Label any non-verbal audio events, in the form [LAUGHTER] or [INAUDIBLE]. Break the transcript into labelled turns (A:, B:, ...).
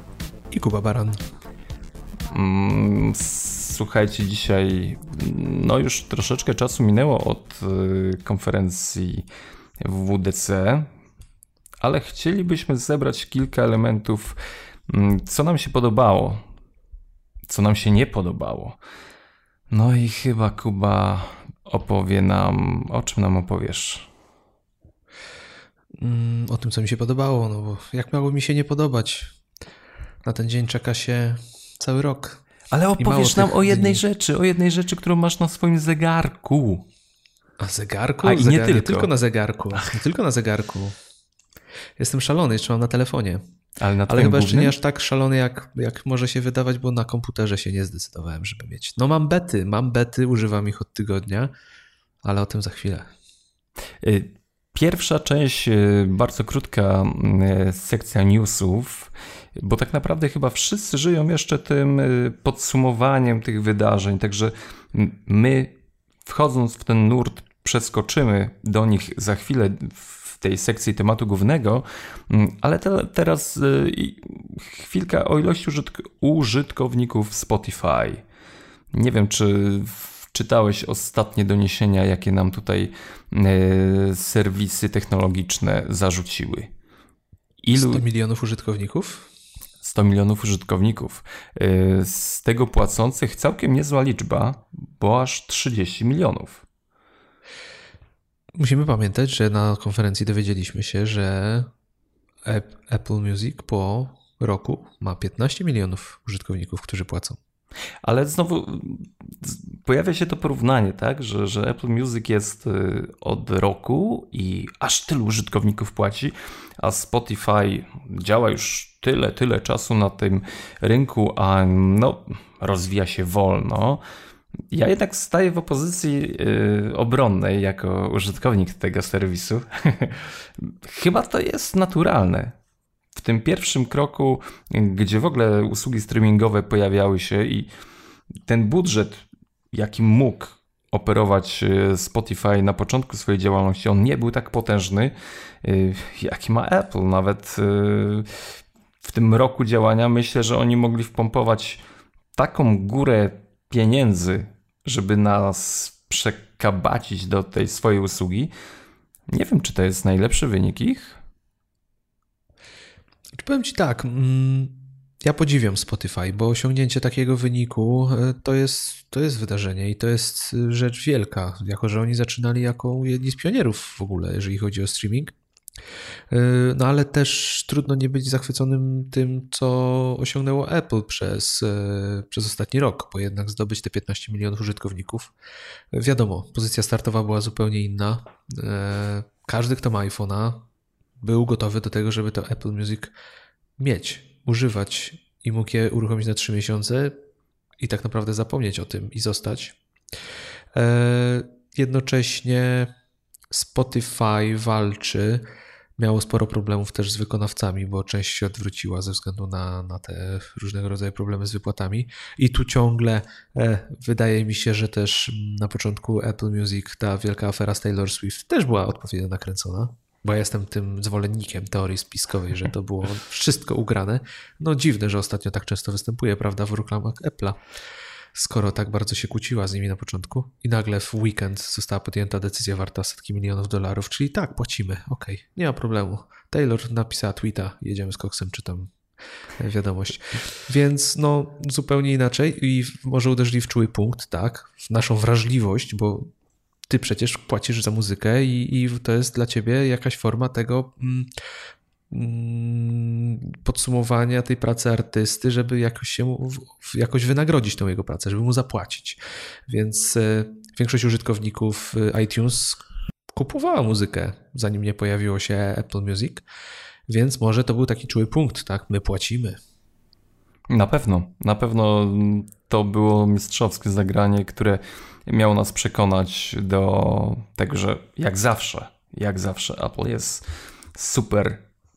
A: i Kuba Baran.
B: Mm, słuchajcie, dzisiaj no już troszeczkę czasu minęło od y, konferencji WDC, ale chcielibyśmy zebrać kilka elementów, mm, co nam się podobało, co nam się nie podobało. No i chyba Kuba opowie nam, o czym nam opowiesz?
A: Mm, o tym, co mi się podobało, no bo jak miało mi się nie podobać? Na ten dzień czeka się cały rok.
B: Ale opowiesz nam o jednej dni. rzeczy, o jednej rzeczy, którą masz na swoim zegarku.
A: A zegarku? A i nie, tylko. nie tylko na zegarku. Nie tylko na zegarku. Jestem szalony, jeszcze mam na telefonie. Ale, na Ale chyba jeszcze nie aż tak szalony, jak, jak może się wydawać, bo na komputerze się nie zdecydowałem, żeby mieć. No mam bety, mam bety, używam ich od tygodnia, ale o tym za chwilę.
B: Y, pierwsza część, y, bardzo krótka y, sekcja newsów, bo tak naprawdę chyba wszyscy żyją jeszcze tym podsumowaniem tych wydarzeń, także my wchodząc w ten nurt przeskoczymy do nich za chwilę tej sekcji tematu głównego, mm, ale te, teraz chwilka o ilości użytkowników Spotify. Nie wiem, czy czytałeś ostatnie doniesienia, jakie nam tutaj y, serwisy technologiczne zarzuciły.
A: Ilu... 100 milionów użytkowników?
B: 100 milionów użytkowników. Y, z tego płacących całkiem niezła liczba, bo aż 30 milionów.
A: Musimy pamiętać, że na konferencji dowiedzieliśmy się, że Apple Music po roku ma 15 milionów użytkowników, którzy płacą.
B: Ale znowu pojawia się to porównanie, tak, że, że Apple Music jest y, od roku i aż tylu użytkowników płaci, a Spotify działa już tyle, tyle czasu na tym rynku, a no, rozwija się wolno. Ja jednak staję w opozycji yy, obronnej jako użytkownik tego serwisu. [LAUGHS] Chyba to jest naturalne. W tym pierwszym kroku, gdzie w ogóle usługi streamingowe pojawiały się i ten budżet, jaki mógł operować y, Spotify na początku swojej działalności, on nie był tak potężny, yy, jaki ma Apple. Nawet yy, w tym roku działania myślę, że oni mogli wpompować taką górę pieniędzy, żeby nas przekabacić do tej swojej usługi. Nie wiem, czy to jest najlepszy wynik ich.
A: Powiem Ci tak, mm, ja podziwiam Spotify, bo osiągnięcie takiego wyniku e, to jest, to jest wydarzenie i to jest rzecz wielka, jako że oni zaczynali jako jedni z pionierów w ogóle, jeżeli chodzi o streaming. E, no ale też trudno nie być zachwyconym tym, co osiągnęło Apple przez, e, przez ostatni rok, bo jednak zdobyć te 15 milionów użytkowników. Wiadomo, pozycja startowa była zupełnie inna. E, każdy, kto ma iPhone'a, był gotowy do tego, żeby to Apple Music mieć, używać i mógł je uruchomić na 3 miesiące i tak naprawdę zapomnieć o tym i zostać. Jednocześnie Spotify walczy miało sporo problemów też z wykonawcami, bo część się odwróciła ze względu na, na te różnego rodzaju problemy z wypłatami. I tu ciągle e, wydaje mi się, że też na początku Apple Music ta wielka afera z Taylor Swift też była odpowiednio nakręcona. Bo ja jestem tym zwolennikiem teorii spiskowej, że to było wszystko ugrane. No dziwne, że ostatnio tak często występuje, prawda, w reklamach Apple'a skoro tak bardzo się kłóciła z nimi na początku i nagle w weekend została podjęta decyzja warta setki milionów dolarów, czyli tak, płacimy, okej, okay, nie ma problemu. Taylor napisała tweeta, jedziemy z koksem, czytam wiadomość. Więc no zupełnie inaczej i może uderzyli w czuły punkt, tak, w naszą wrażliwość, bo ty przecież płacisz za muzykę i, i to jest dla ciebie jakaś forma tego mm, Mm, podsumowania tej pracy artysty, żeby jakoś się jakoś wynagrodzić tą jego pracę, żeby mu zapłacić. Więc e, większość użytkowników e, iTunes kupowała muzykę, zanim nie pojawiło się Apple Music, więc może to był taki czuły punkt, tak? My płacimy.
B: Na pewno, na pewno to było mistrzowskie zagranie, które miało nas przekonać do tego, że jak zawsze, jak zawsze Apple jest super